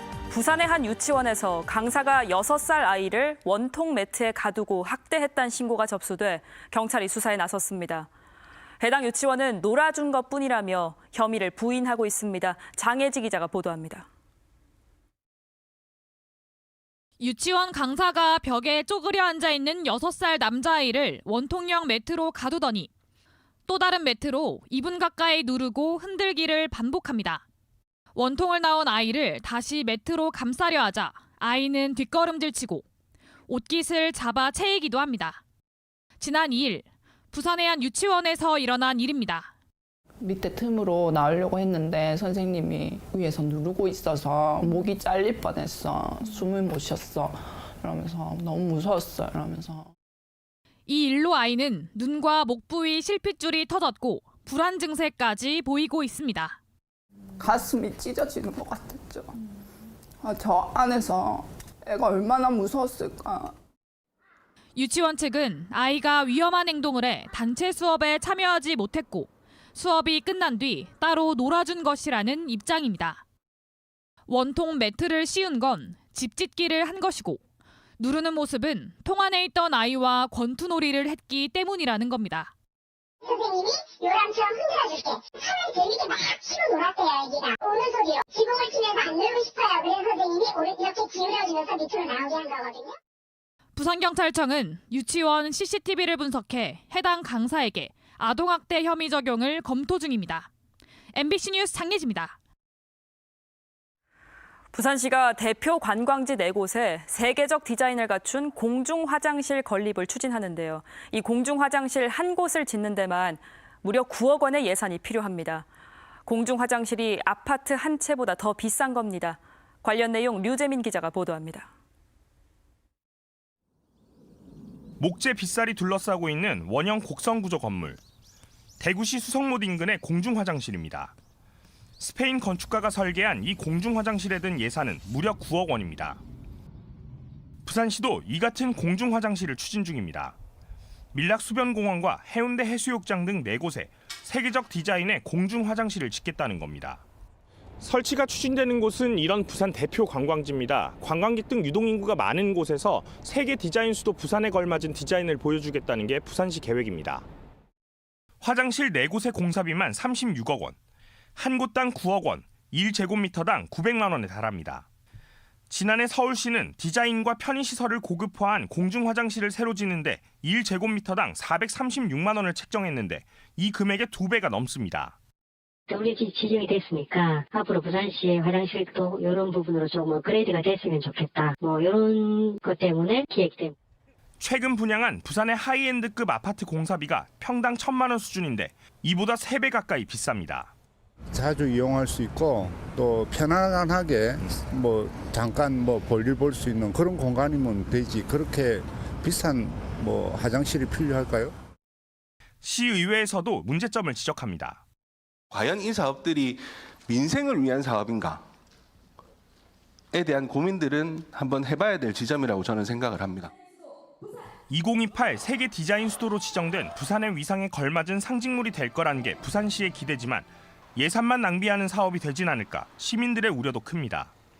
부산의 한 유치원에서 강사가 6살 아이를 원통 매트에 가두고 학대했다는 신고가 접수돼 경찰이 수사에 나섰습니다. 해당 유치원은 놀아준 것 뿐이라며 혐의를 부인하고 있습니다. 장혜지 기자가 보도합니다. 유치원 강사가 벽에 쪼그려 앉아 있는 6살 남자아이를 원통형 매트로 가두더니 또 다른 매트로 2분 가까이 누르고 흔들기를 반복합니다. 원통을 나온 아이를 다시 매트로 감싸려 하자 아이는 뒷걸음질 치고 옷깃을 잡아 채이기도 합니다. 지난 2일 부산의 한 유치원에서 일어난 일입니다. 밑에 틈으로 나오려고 했는데 선생님이 위에서 누르고 있어서 목이 잘릴 뻔했어. 숨을 못 쉬었어. 이러면서 너무 무서웠어. 이러면서. 이 일로 아이는 눈과 목 부위 실핏줄이 터졌고 불안 증세까지 보이고 있습니다. 가슴이 찢어지는 것 같았죠. 아, 저 안에서 애가 얼마나 무서웠을까. 유치원 측은 아이가 위험한 행동을 해 단체 수업에 참여하지 못했고 수업이 끝난 뒤 따로 놀아준 것이라는 입장입니다. 원통 매트를 씌운 건 집짓기를 한 것이고 누르는 모습은 통 안에 있던 아이와 권투놀이를 했기 때문이라는 겁니다. 선생님이 요람처럼 흔들어줄게. 손을 들리게 막 치고 놀았대요, 애기가. 오는 소리요. 지붕을 치면서 안 놀고 싶어요. 그래서 선생님이 이렇게 기울여주면서 밑으로 나오게 한 거거든요. 부산경찰청은 유치원 CCTV를 분석해 해당 강사에게 아동학대 혐의 적용을 검토 중입니다. MBC 뉴스 장예지입니다. 부산시가 대표 관광지 네 곳에 세계적 디자인을 갖춘 공중 화장실 건립을 추진하는데요. 이 공중 화장실 한 곳을 짓는 데만 무려 9억 원의 예산이 필요합니다. 공중 화장실이 아파트 한 채보다 더 비싼 겁니다. 관련 내용 류재민 기자가 보도합니다. 목재 빗살이 둘러싸고 있는 원형 곡선 구조 건물. 대구시 수성못 인근의 공중 화장실입니다. 스페인 건축가가 설계한 이 공중 화장실에 든 예산은 무려 9억 원입니다. 부산시도 이 같은 공중 화장실을 추진 중입니다. 밀락 수변공원과 해운대 해수욕장 등네 곳에 세계적 디자인의 공중 화장실을 짓겠다는 겁니다. 설치가 추진되는 곳은 이런 부산 대표 관광지입니다. 관광객 등 유동 인구가 많은 곳에서 세계 디자인 수도 부산에 걸맞은 디자인을 보여주겠다는 게 부산시 계획입니다. 화장실 4곳의 공사비만 36억 원, 한 곳당 9억 원, 1제곱미터당 900만 원에 달합니다. 지난해 서울시는 디자인과 편의시설을 고급화한 공중 화장실을 새로 짓는데 1제곱미터당 436만 원을 책정했는데 이 금액의 두 배가 넘습니다. WG 지정이 됐으니까 앞으로 부산시의 화장실도 이런 부분으로 좀 업그레이드가 됐으면 좋겠다. 뭐 이런 것 때문에 기획된 최근 분양한 부산의 하이엔드급 아파트 공사비가 평당 1천만 원 수준인데 이보다 3배 가까이 비쌉니다. 자주 이용할 수 있고 또 편안하게 뭐 잠깐 뭐 볼일 볼 수 있는 그런 공간이면 되지 그렇게 비싼 뭐 화장실이 필요할까요? 시의회에서도 문제점을 지적합니다. 과연 이 사업들이 민생을 위한 사업인가? 에 대한 고민들은 한번 해봐야 될 지점이라고 저는 생각을 합니다. 2028 세계 디자인 수도로 지정된 부산의 위상에 걸맞은 상징물이 될 거라는 게 부산시의 기대지만 예산만 낭비하는 사업이 되진 않을까 시민들의 우려도 큽니다.